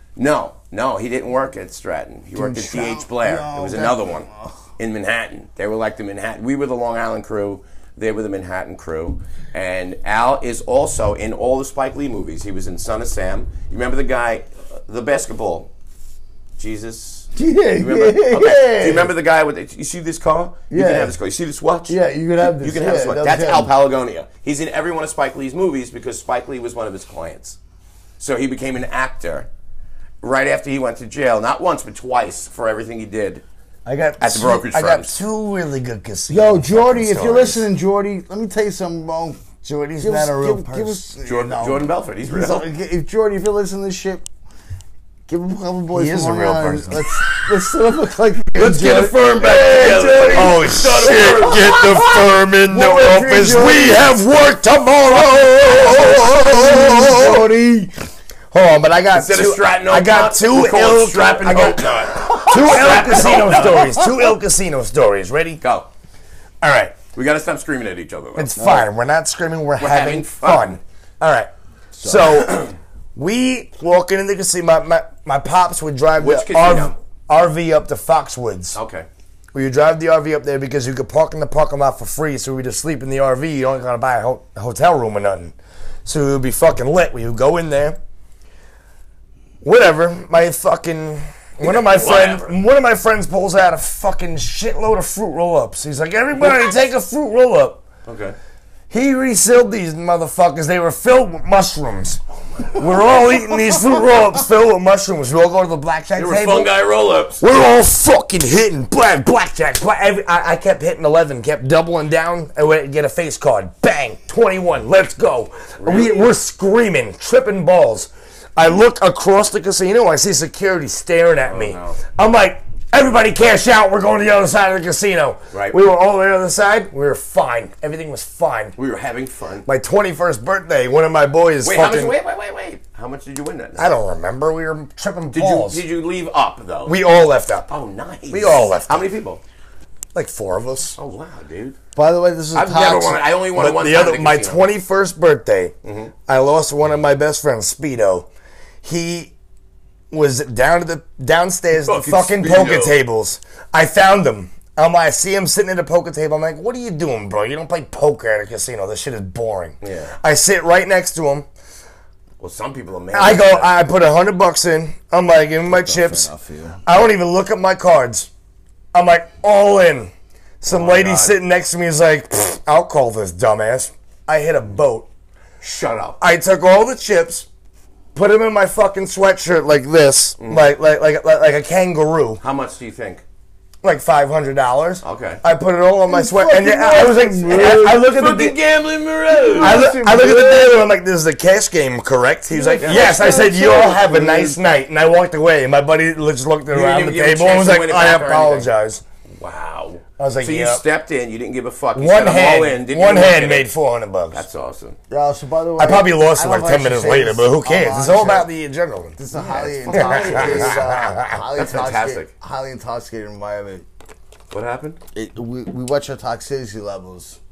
No, no, he didn't work at Stratton. He worked at Shout- DH Blair. No, it was that- another one in Manhattan. They were like the Manhattan. We were the Long Island crew. They were the Manhattan crew. And Al is also in all the Spike Lee movies. He was in Son of Sam. You remember the guy, uh, the basketball Jesus. Yeah, You remember? yeah, Okay. yeah. Do you remember the guy with the, you see this car? You Yeah. can have this car. You see this watch? Yeah, you can have You this. can have this Yeah, watch. that was That's Al him. Palagonia. He's in every one of Spike Lee's movies because Spike Lee was one of his clients. So he became an actor right after he went to jail, not once but twice for everything he did. I got At the two, brokerage I got firms. two really good casinos. Yo, Oh, Jordy, if you're listening, Jordy, let me tell you something, bro. Jordy's Give not us- a real give- give person. us- Jordan, No. Jordan Belfort, he's real. So, if Jordy, if you're listening to this shit, give him a couple boys. He is from Long a real Island. person. Let's let's set up a like. Let's get a firm back together. Oh Son of a shit! bitch. Get the firm in the What would you office. do? We have work tomorrow. Jordy. Hold on, but I got Instead two. of Stratton I got Oakmont, two we call it ill. Stratton I got Oakmont. two ill Stratton casino Oakmont. stories. Two ill casino stories. Ready? Go. All right. We gotta stop screaming at each other. It's fine. We're not screaming. We're, having, having fun. fun. All right. So we walk into the casino. My, my, my pops would drive Which the casino? RV, RV up to Foxwoods. Okay. We would drive the RV up there because you could park in the parking lot for free. So we would just sleep in the RV. You don't gotta buy a ho- hotel room or nothing. So we would be fucking lit. We would go in there. Whatever. My fucking one of my friends Whatever. one of my friends pulls out a fucking shitload of fruit roll ups. He's like, everybody take a fruit roll up. Okay. He resealed these motherfuckers. They were filled with mushrooms. Oh We're all eating these fruit roll-ups filled with mushrooms. We all go to the blackjack There table. were fungi roll-ups. We're all fucking hitting black blackjack. Black, every, I, I kept hitting eleven, kept doubling down, and we get a face card. Bang, twenty-one. Let's go. We, we're screaming, tripping balls. I look across the casino. I see security staring at me. Oh, no. I'm like, everybody cash out. We're going to the other side of the casino. Right. We were all on the other side. We were fine. Everything was fine. We were having fun. My twenty-first birthday. One of my boys. Wait, how much fucking, wait, wait, wait, wait. How much did you win that night? I don't remember. We were tripping Did you balls. did you leave up though? we all left up. oh nice. We all left How many people? Like four of us. Oh wow, dude. By the way, this is I've toxic. never won. I only won But it one the time other, at the my casino. Mm-hmm. twenty first birthday, I lost one of my best friends, Speedo. He was down to the downstairs at the Fucking fucking Speedo. poker tables. I found him. I'm like, I see him sitting at a poker table. I'm like, what are you doing, bro? You don't play poker at a casino. This shit is boring. Yeah. I sit right next to him. Well, some people are mad. I at go, that. I put a hundred bucks in. I'm like, give me my chips. I don't even look at my cards. I'm like, all in. Some lady Oh God. sitting next to me is like, "Pfft, I'll call this dumbass. I hit a boat. shut up. I took all the chips, put them in my fucking sweatshirt like this, Mm. like, like like like like a kangaroo, How much do you think? like five hundred dollars. Okay. I put it all on my sweat, and fucking I was like, right. I, I look at the. Fucking di- gambling Moreau. I look, I look at the dealer and I'm like, this is a cash game, correct? He's like, yes. I said, you all have a nice night. And I walked away. And my buddy just looked around the Mm. even give him a table and chance was to like, win it I back or anything." apologize. wow. I was like, so you yep. stepped in. You didn't give a fuck. You One said, I'm all in. hand, Didn't one even look hand at made it. 400 bucks. That's awesome. Yeah, so by the way, I probably lost it I like love 10 how minutes she later, says but who cares? It's all online about shit. the adrenaline. It's a highly it's fucking intoxicating, crazy. uh, highly That's intoxicating, fantastic. highly intoxicating environment. What happened? It, we, we watch our toxicity levels